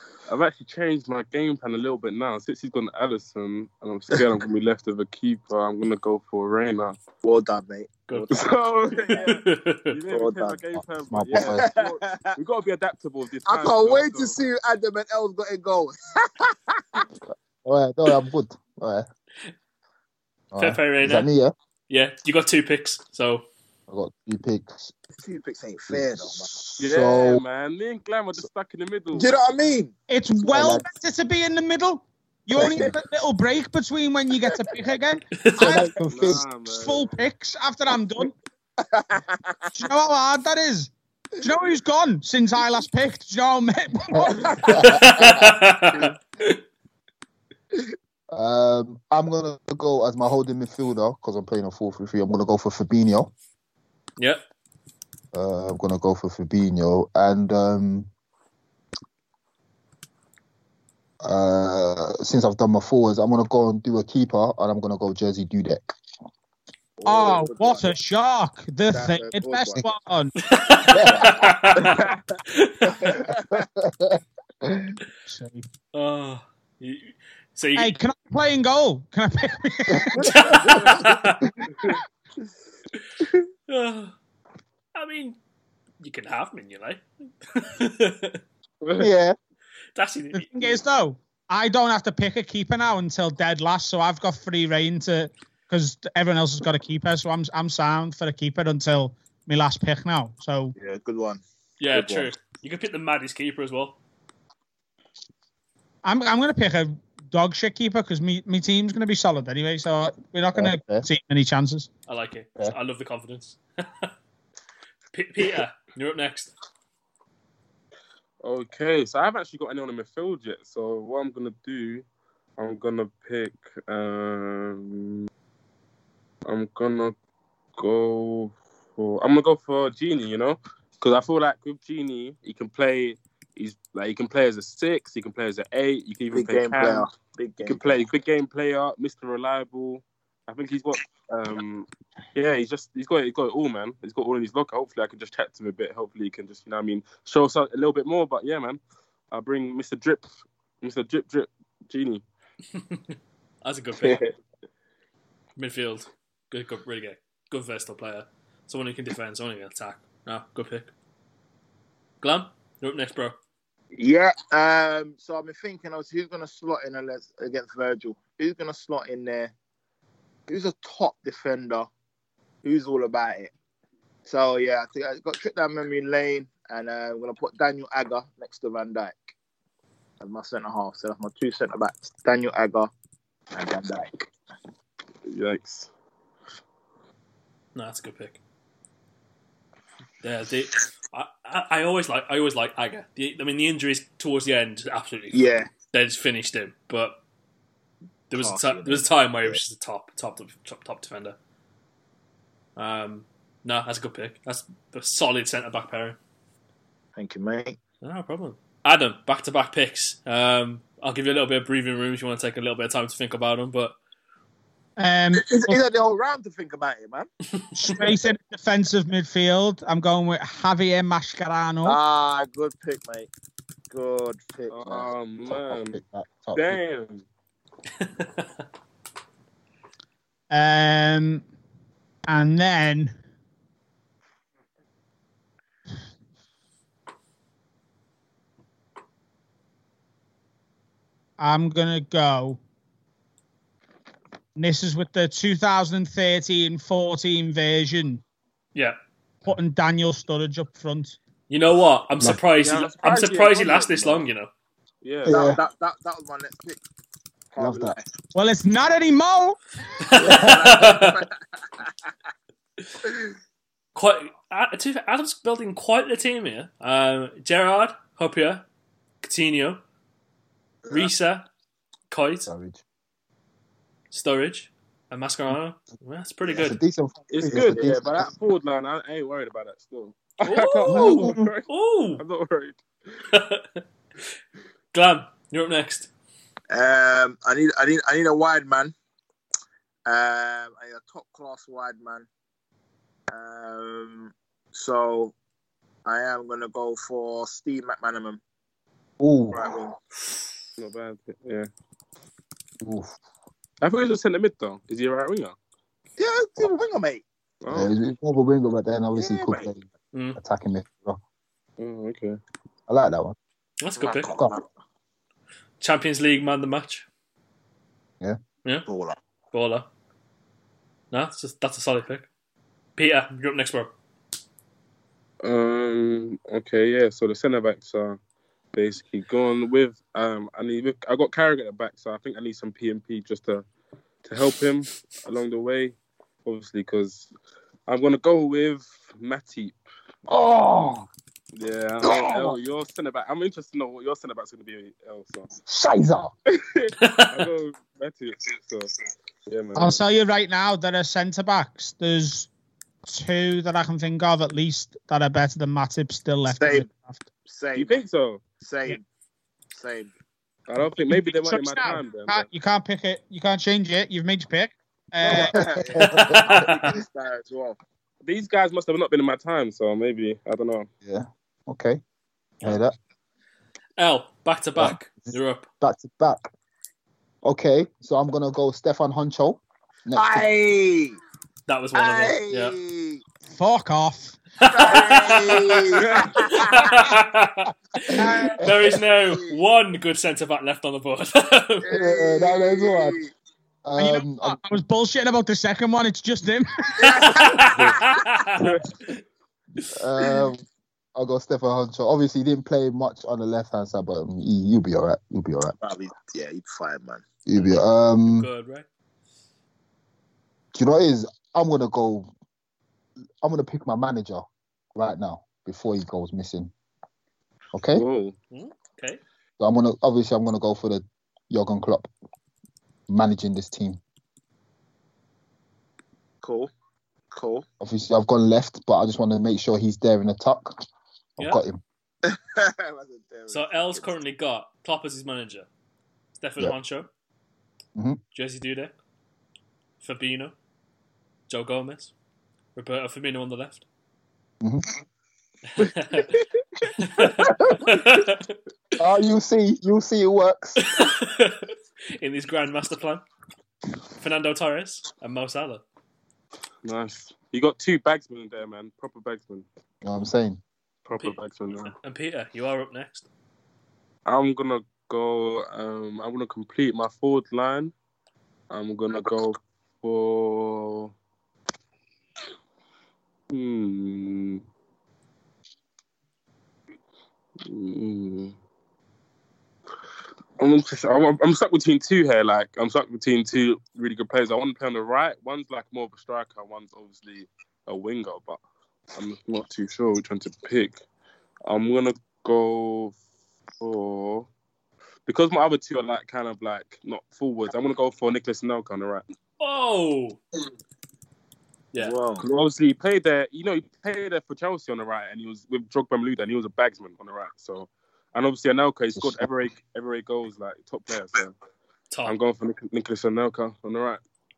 I've actually changed my game plan a little bit now. Since he's gone to Alisson, and I'm scared I'm gonna be left with a keeper. I'm gonna go for Reina. Well done, mate. Good. So yeah, Well even take my done. game plan, My yeah, we got to be adaptable with this I time. can't so- wait to see if Adam and Els got a goal. All right, no, I'm good. All right. All Fair right. play, Is that me? Yeah, Yeah, you got two picks, so I got two picks. Two picks ain't fair though, Yeah, So man. Me and Glam are just stuck in the middle. Do you know what I mean? It's well like- better to be in the middle. You only get a little break between when you get to pick again. I like the thing- Nah, man. full picks after I'm done. Do you know how hard that is? Do you know who's gone since I last picked? Do you know how many- Um, I'm gonna go as my holding midfielder because I'm playing a 4-3-3. I'm gonna go for Fabinho. Yep. Uh, I'm gonna go for Fabinho, and um, uh, since I've done my forwards, I'm gonna go and do a keeper, and I'm gonna go Jerzy Dudek. Oh, good what a shark! The That's thing, a best one. one. So- oh, you, so you, Hey, can I play in goal? Can I pick? Uh, I mean, you can have him, you know. yeah, That's it. The thing is, though, I don't have to pick a keeper now until dead last, so I've got free reign to because everyone else has got a keeper, so I'm I'm sound for a keeper until my last pick now. So Yeah, good one. yeah, Good true. one. You can pick the maddest keeper as well. I'm I'm gonna pick a dog shit keeper because me my team's gonna be solid anyway. So we're not gonna Okay. see many chances. I like it. Yeah. I love the confidence. P- Peter, you're up next. Okay, so I haven't actually got anyone in midfield yet. So what I'm gonna do, I'm gonna pick. Um, I'm gonna go for. I'm gonna go for Gini. You know, because I feel like with Gini, he can play. He's like he can play as a six. He can play as an eight. You can even Big play game cam. player. Big He game. can play big game player, Mr. Reliable. I think he's got um yeah, he's just he's got he's got it all, man. He's got all in his locker. Hopefully I can just chat to him a bit. Hopefully he can just, you know what I mean, show us a little bit more. But yeah, man. I'll bring Mr. Drip Mr. Drip Drip Gini. That's a good pick. Midfield, good, good, really good, good versatile player. Someone who can defend, someone who can attack. No, good pick. Glam, you're up next, bro. Yeah. Um. So I've been thinking, I was who's gonna slot in against against Virgil? Who's gonna slot in there? Who's a top defender? Who's all about it? So yeah, I think I got trip down memory lane, and uh, I'm gonna put Daniel Agger next to Van Dijk as my centre half. So that's my two centre backs: Daniel Agger and Van Dijk. Yikes. No, that's a good pick. Yeah, the, I, I, I always like I always like Agger. The, I mean, the injuries towards the end absolutely Yeah. they just finished him. But there was a Class, there was a time where he was just a top top top top defender. Um, no, that's a good pick. That's a solid centre back pairing. Thank you, mate. No problem. Adam, back to back picks. Um, I'll give you a little bit of breathing room if you want to take a little bit of time to think about them. But Um, Is, is that the whole round to think about it, man? straight in defensive midfield, I'm going with Javier Mascherano. Ah, good pick, mate. Good pick. Oh top, top man. pick, that, top pick. Damn. Um, and then I'm gonna go. And This is with the 2013-14 version, yeah, putting Daniel Sturridge up front. you know what? I'm surprised. Yeah, he, I'm I'm surprised he surprised he got lasted it, this long. You know. Yeah. Yeah. That, that, that, that was my next pick. Love that. Well, it's not anymore. quite. To be fair, Adam's building quite the team here. Um, Gerrard, Hyypiä, Coutinho, Riise, Kuyt, Savage. Sturridge. And Mascherano, well, that's pretty It's a good. decent. It's it's good, a yeah, but that forward line, I ain't worried about that still. I'm Ooh, not worried. ooh. I'm not worried. Glam, you're up next. Um, I need, I need, I need a wide man. Um, I need a top class wide man. Um, so I am gonna go for Steve McManaman, Ooh, right wing. Not bad. Yeah. ooh. I thought he was a centre mid though. Is he a right winger? Yeah, he's a winger, mate. Yeah, Oh, he's he's more of a winger, but then obviously Yeah, he could play Mm. attacking midfielder. oh okay. I like that one. That's a good pick. Go. Champions League man the match. Yeah. Yeah. Baller. Baller. No, that's a, that's a solid pick. Peter, you're up next, bro. Um. Okay. Yeah. So the centre backs are basically gone with. Um. I need. I got Carragher at the back, so I think I need some PMP just to to help him along the way. Obviously, because I'm gonna go with Matip. Oh, Yeah. I know, El, your centre back. I'm interested to know what your centre back's gonna be. El, so Shiza. I go Matip. So yeah, man. I'll tell you right now, there are centre backs. There's two that I can think of at least that are better than Matip still left. in the Same. You think so? same, same. I don't think maybe they weren't in my time then. Can't- you can't pick it. You can't change it. You've made your pick. Uh, as well. These guys must have not been in my time, so maybe I don't know. Yeah. Okay. Hear that? L, back to back. You're up. Back to back. Okay, so I'm gonna go Stéphane Henchoz. Next to- Aye, That was one of them. Yeah. fuck off. there is no one good centre back left on the board. Yeah, that is one. And you know Um. I was bullshitting about the second one. It's just him. um, I'll go Stéphane Henchoz. Obviously, he didn't play much on the left hand side, but um, he, you'll be alright. You'll be alright. Probably, yeah, he'd fine, man. You'll be. Um, good, right? do you know what it is? I'm gonna go. I'm gonna pick my manager right now before he goes missing. Okay, Whoa. Okay. so I'm gonna obviously I'm gonna go for the Jurgen Klopp managing this team. Cool, cool. Obviously, I've gone left, but I just want to make sure he's there in the tuck. I've Yeah. got him. So L's currently got Klopp as his manager, Stéphane Yeah. Henchoz, Mhm. Jerzy Dudek, Fabinho, Joe Gomez, Roberto Firmino on the left. Mhm. Oh, you see, you see, it works. In his grand master plan, Fernando Torres and Mo Salah. Nice. You got two bagsmen there, man. Proper bagsmen. You know what I'm saying? Proper Pete. bagsmen. Yeah. And Peter, you are up next. I'm gonna go. Um, I'm gonna complete my forward line. I'm gonna go for. Hmm. Hmm. I'm, I'm I'm stuck between two here. Like I'm stuck between two really good players. I want to play on the right. One's like more of a striker. One's obviously a winger. But I'm not too sure which one to pick. I'm gonna go for because my other two are like kind of like not forwards. I'm gonna go for Nicolas Anelka on the right. Oh! Yeah. Wow. 'Cause obviously he played there. You know, he played there for Chelsea on the right, and he was with Drogba and Malouda, and he was a bagsman on the right. So, and obviously Anelka, he scored every every goals like top player. So Top. I'm going for Nic- Nicolas Anelka on the right.